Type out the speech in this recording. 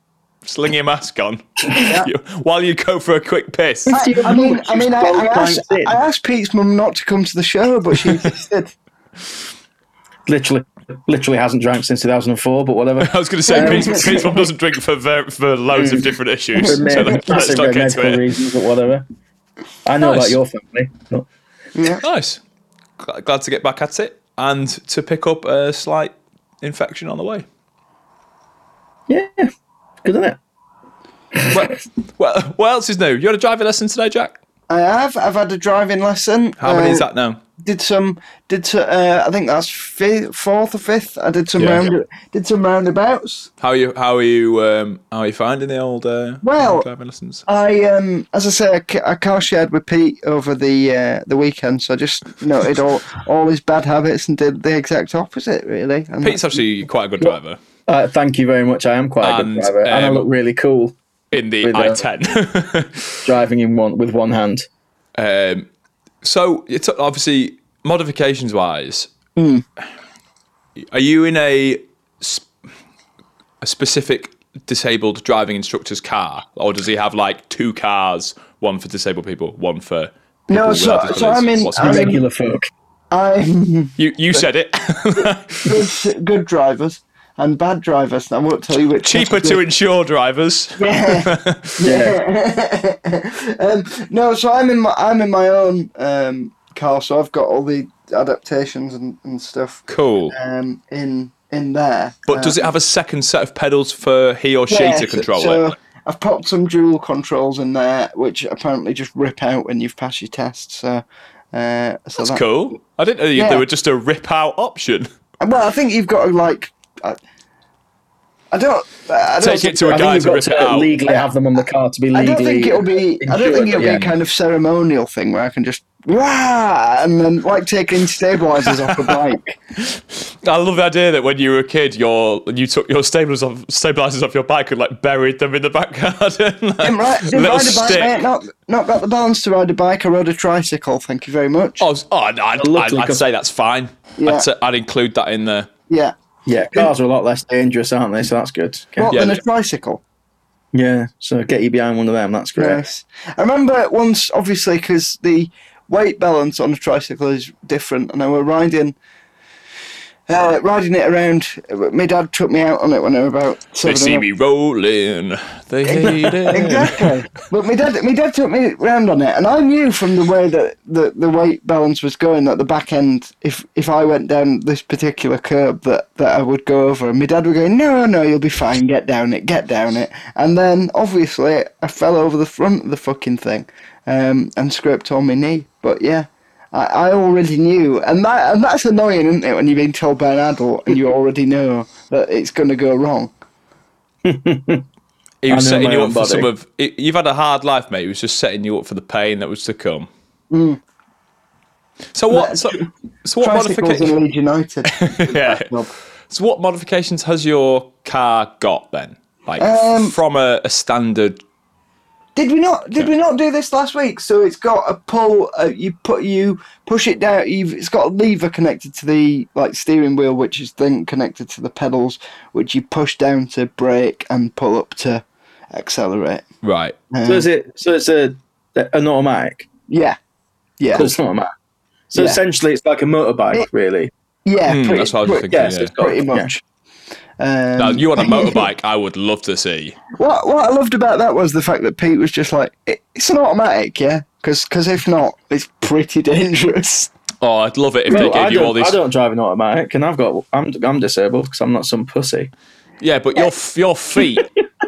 sling your mask on while you go for a quick piss. I, I mean, I mean, I, I, asked, She's I asked Pete's mum not to come to the show, but she insisted. literally, literally hasn't drank since 2004, but whatever. I was going to say, Pete's, Pete's mum doesn't drink for ver- for loads of different issues. So Mm. For med- let's massive not get medical to it. reasons, but whatever. I know Nice. about your family. but- Yeah. Nice. Gl- Glad to get back at it and to pick up a slight infection on the way. yeah, good, isn't it? well, well, what else is new? You had a driving lesson today, Jack? I have. I've had a driving lesson. How many is Uh, that now? Did some. Did so- uh, I think that's fi fourth or fifth. I did some Yeah. round. Did some roundabouts. How are you? How are you? Um, how are you finding the old uh, Well, old driving lessons? I um, as I say, I, ca- I car shared with Pete over the uh, the weekend, so I just noted all all his bad habits and did the exact opposite, really. And Pete's actually quite a good driver Uh, thank you very much. I am quite a And, good driver, and I um, look really cool in the With, uh, i10. driving in one with one hand. um, so it's obviously modifications wise. Hmm. Are you in a sp- a specific disabled driving instructor's car, or does he have like two cars, one for disabled people, one for people No, with so- other so I'm disabilities? in- What's- I'm in- Regular folk. I'm you you said it. good, good drivers and bad drivers, and I won't tell you which. Cheaper to insure drivers. Yeah, No, so I'm in my I'm in my own um, car, so I've got all the adaptations and, and stuff Cool. um, in in there. But does it have a second set of pedals for he or she to control so it? I've popped some dual controls in there, which apparently just rip out when you've passed your test. So, uh, so That's that- cool. I didn't know you, Yeah. they were just a rip out option. Well, I think you've got to like. I, I don't. I don't Take it to think- a I guy think you've to got rip it to out. legally have them on the car to be I legally. don't think it'll be. I don't think it'll insured. be a kind of ceremonial thing where I can just wah and then like taking stabilizers off a bike. I love the idea that when you were a kid, your you took your stabilizers off, stabilizers off your bike and like buried them in the back garden. like, Didn't ride, didn't little ride a bike, stick. mate. Not, not got the balance to ride a bike. I rode a tricycle. Thank you very much. Oh, s- oh no, I'd, looked I'd, like I'd a- say that's fine. Yeah. I'd, say, I'd include that in there. Yeah, Yeah, cars are a lot less dangerous, aren't they? So that's good. Okay. what Yeah. than a tricycle. Yeah, so get you behind one of them. That's great. Yes. I remember once, obviously, because the weight balance on a tricycle is different, and I were riding. Uh, riding it around, my dad took me out on it when I was about They seven. see and a- me rolling. They hate it. Exactly. but my dad, my dad took me round on it, and I knew from the way that the, the weight balance was going that the back end, if if I went down this particular curb, that, that I would go over. And my dad would go, no, no, you'll be fine. Get down it. Get down it. And then obviously I fell over the front of the fucking thing, um, and scraped on my knee. But yeah. I, I already knew, and that and that's annoying, isn't it? When you've been told by an adult and you already know that it's going to go wrong. He was I know setting my you own up for some body. of. i- You've had a hard life, mate. He was just setting you up for the pain that was to come. So what? So, so what Mm. Tricycles modification? and Leeds United. Yeah. Job. So what modifications has your car got then? Like Um, from a, a standard. Did we not? Did we not do this last week? So it's got a pull. Uh, you put you push it down. You've, it's got a lever connected to the like steering wheel, which is then connected to the pedals, which you push down to brake and pull up to accelerate. Right. So is it? So it's a an automatic. Yeah, yeah, So it's not a Mac. So Yeah. essentially, it's like a motorbike, really. yeah. Hmm, pretty, that's what I was pretty, thinking. yeah, so Yeah. it's got- pretty yeah. much. Um, Now, you on a motorbike, I would love to see. What what I loved about that was the fact that Pete was just like, "It- it's an automatic, yeah, because if not, it's pretty dangerous. Oh, I'd love it if Well, they I, gave you don't, all these. I don't drive an automatic, and I've got I'm I'm disabled because I'm not some pussy. Yeah, but your f- your feet.